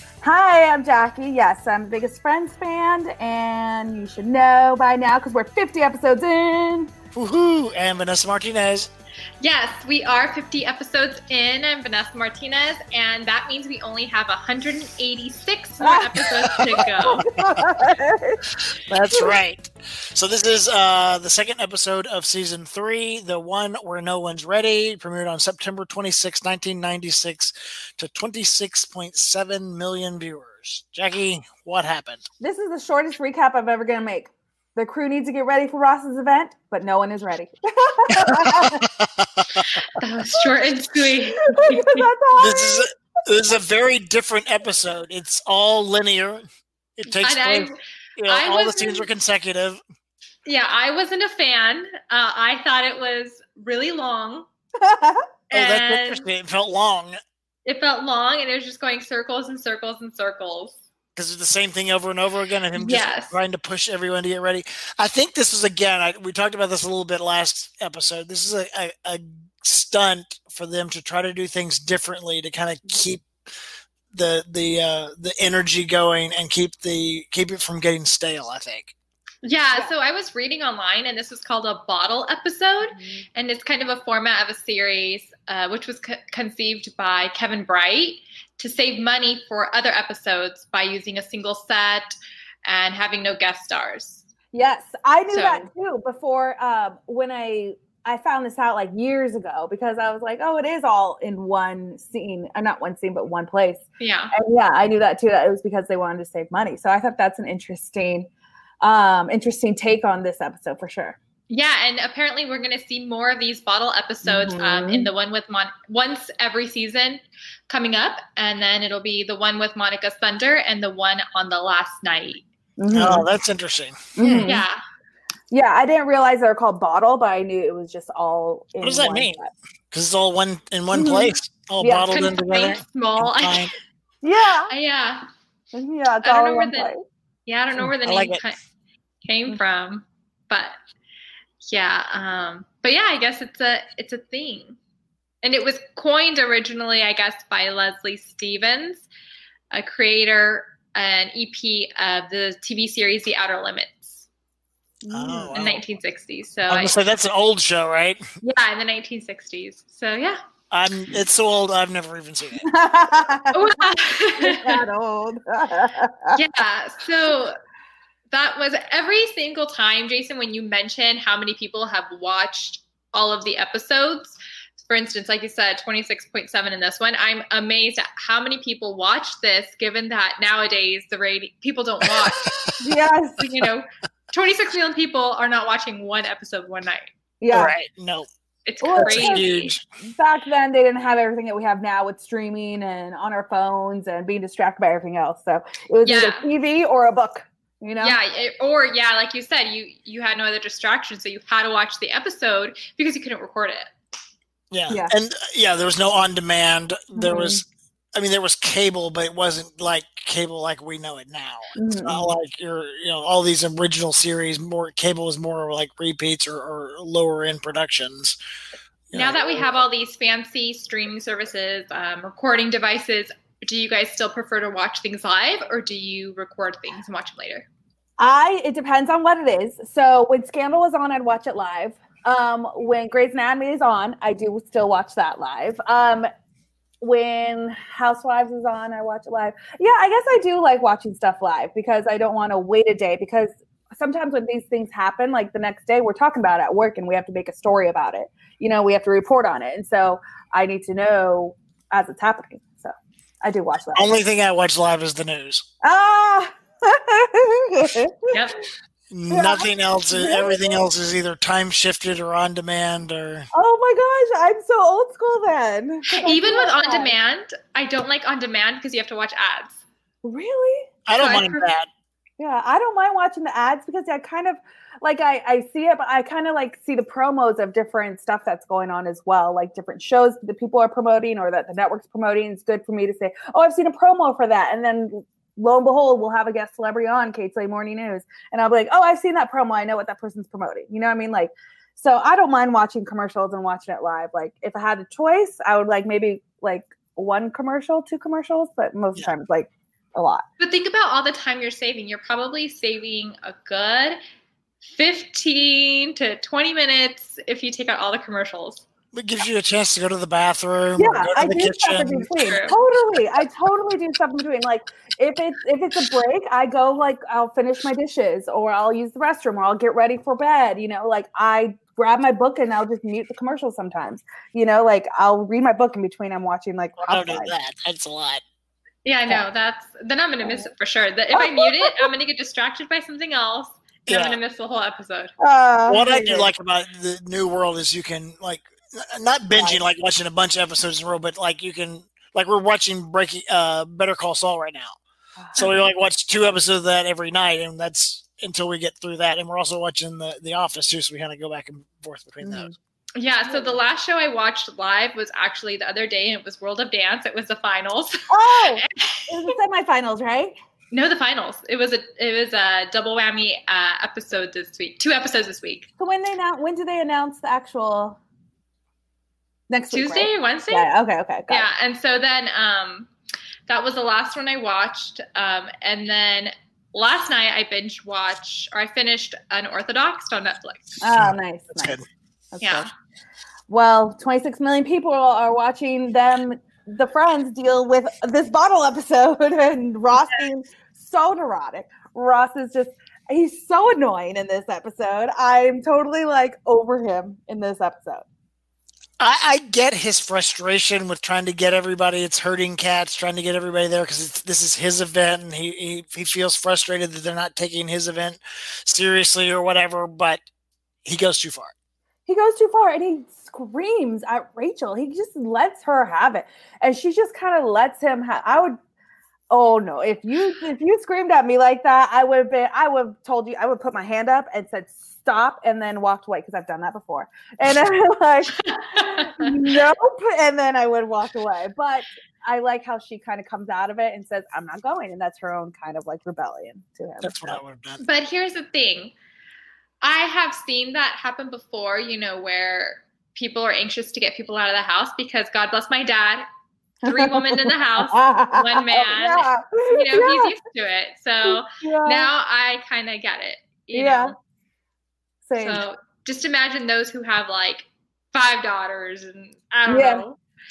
Hi, I'm Jackie. Yes, I'm the biggest Friends fan, and you should know by now because we're 50 episodes in. Woohoo! And Vanessa Martinez. Yes, we are 50 episodes in. I'm Vanessa Martinez, and that means we only have 186 more episodes to go. That's right. So this is uh, the second episode of season three, the one where no one's ready, premiered on September 26, 1996, to 26.7 million viewers. Jackie, what happened? This is the shortest recap I'm ever going to make. The crew needs to get ready for Ross's event, but no one is ready. that short and sweet. this is a, this is a very different episode. It's all linear. It takes place. You know, all the scenes are consecutive. Yeah, I wasn't a fan. Uh, I thought it was really long. oh, that's interesting. It felt long. It felt long, and it was just going circles and circles and circles because it's the same thing over and over again, and him just yes. trying to push everyone to get ready. I think this was again. I, we talked about this a little bit last episode. This is a, a, a stunt for them to try to do things differently to kind of keep the the uh, the energy going and keep the keep it from getting stale. I think. Yeah, yeah, so I was reading online, and this was called a bottle episode, mm-hmm. and it's kind of a format of a series, uh, which was co- conceived by Kevin Bright to save money for other episodes by using a single set and having no guest stars. Yes, I knew so, that too before um, when I I found this out like years ago because I was like, oh, it is all in one scene, uh, not one scene, but one place. Yeah, and yeah, I knew that too. That it was because they wanted to save money. So I thought that's an interesting, um, interesting take on this episode for sure. Yeah, and apparently we're going to see more of these bottle episodes mm-hmm. um, in the one with Mon- once every season coming up, and then it'll be the one with Monica Thunder and the one on the last night. Mm-hmm. Oh, that's interesting. Mm-hmm. Yeah. Yeah, I didn't realize they were called bottle, but I knew it was just all. what does that mean? Because it's all one in one mm-hmm. place, all yeah. bottled in together. Small. yeah. Yeah. Yeah. I don't know where the. Place. Yeah, I don't know where the name like came mm-hmm. from, but yeah um but yeah i guess it's a it's a thing and it was coined originally i guess by leslie stevens a creator an ep of the tv series the outer limits oh, in wow. 1960s so I say that's an old show right yeah in the 1960s so yeah I'm. It's so old. I've never even seen it. that old. yeah. So that was every single time, Jason, when you mention how many people have watched all of the episodes. For instance, like you said, 26.7 in this one. I'm amazed at how many people watch this, given that nowadays the rating people don't watch. yes. You know, 26 million people are not watching one episode one night. Yeah. Right. No. It's well, crazy. It's huge. Back then, they didn't have everything that we have now with streaming and on our phones and being distracted by everything else. So it was yeah. either TV or a book you know yeah or yeah like you said you you had no other distraction so you had to watch the episode because you couldn't record it yeah, yeah. and yeah there was no on demand there mm-hmm. was i mean there was cable but it wasn't like cable like we know it now it's mm-hmm. not like you're you know all these original series more cable is more like repeats or, or lower end productions now know. that we have all these fancy streaming services um, recording devices do you guys still prefer to watch things live or do you record things and watch them later I it depends on what it is. So when Scandal is on, I'd watch it live. Um, when Grey's Anatomy is on, I do still watch that live. Um, when Housewives is on, I watch it live. Yeah, I guess I do like watching stuff live because I don't want to wait a day because sometimes when these things happen, like the next day we're talking about it at work and we have to make a story about it. You know, we have to report on it. And so I need to know as it's happening. So I do watch that. Only thing I watch live is the news. Ah, yep. Nothing else. Is, everything else is either time shifted or on demand or. Oh my gosh, I'm so old school then. Even with on demand, I don't like on demand because you have to watch ads. Really? I don't so mind I that. Yeah, I don't mind watching the ads because I kind of like I, I see it, but I kind of like see the promos of different stuff that's going on as well, like different shows that people are promoting or that the network's promoting. It's good for me to say, oh, I've seen a promo for that, and then lo and behold, we'll have a guest celebrity on Kate's KTLA Morning News, and I'll be like, oh, I've seen that promo. I know what that person's promoting. You know what I mean? Like, so I don't mind watching commercials and watching it live. Like, if I had a choice, I would like maybe like one commercial, two commercials, but most yeah. of the time it's like a lot. But think about all the time you're saving. You're probably saving a good 15 to 20 minutes if you take out all the commercials. It gives you a chance to go to the bathroom. Yeah, I do kitchen. stuff in between. Totally, I totally do stuff in between. Like if it's if it's a break, I go like I'll finish my dishes, or I'll use the restroom, or I'll get ready for bed. You know, like I grab my book and I'll just mute the commercials sometimes. You know, like I'll read my book in between. I'm watching like. I don't do that. That's a lot. Yeah, I know. That's then I'm gonna miss it for sure. That if I mute it, I'm gonna get distracted by something else. Yeah. I'm gonna miss the whole episode. Uh, what I do like about the new world is you can like not binging like watching a bunch of episodes in a row, but like you can like we're watching Breaking uh Better Call Saul right now. So we like watch two episodes of that every night, and that's until we get through that. And we're also watching the The Office too, so we kind of go back and forth between mm-hmm. those. Yeah, so the last show I watched live was actually the other day, and it was World of Dance. It was the finals. Oh, it was the semifinals, right? No, the finals. It was a it was a double whammy uh, episode this week. Two episodes this week. So when they now when do they announce the actual next Tuesday, week, right? Wednesday? Yeah. Okay. Okay. yeah, it. and so then um, that was the last one I watched, um, and then last night I binge watched or I finished Unorthodox on Netflix. Oh, nice. That's nice. good. That's yeah. Good. Well, 26 million people are watching them, the friends, deal with this bottle episode and Ross being so neurotic. Ross is just he's so annoying in this episode. I'm totally like over him in this episode. I, I, get his frustration with trying to get everybody. It's hurting cats, trying to get everybody there because this is his event, and he, he he feels frustrated that they're not taking his event seriously or whatever. But he goes too far. He goes too far, and he screams at Rachel. He just lets her have it, and she just kind of lets him have. I would Oh no! If you if you screamed at me like that, I would have been. I would have told you. I would put my hand up and said stop, and then walked away because I've done that before. And I'm like, nope. And then I would walk away. But I like how she kind of comes out of it and says, "I'm not going," and that's her own kind of like rebellion to him. That's what I would have done. But here's the thing: I have seen that happen before. You know, where people are anxious to get people out of the house because God bless my dad three women in the house, one man. Yeah. You know, yeah. he's used to it. So yeah. now I kind of get it. yeah. Know? Same. So just imagine those who have like five daughters and I don't know.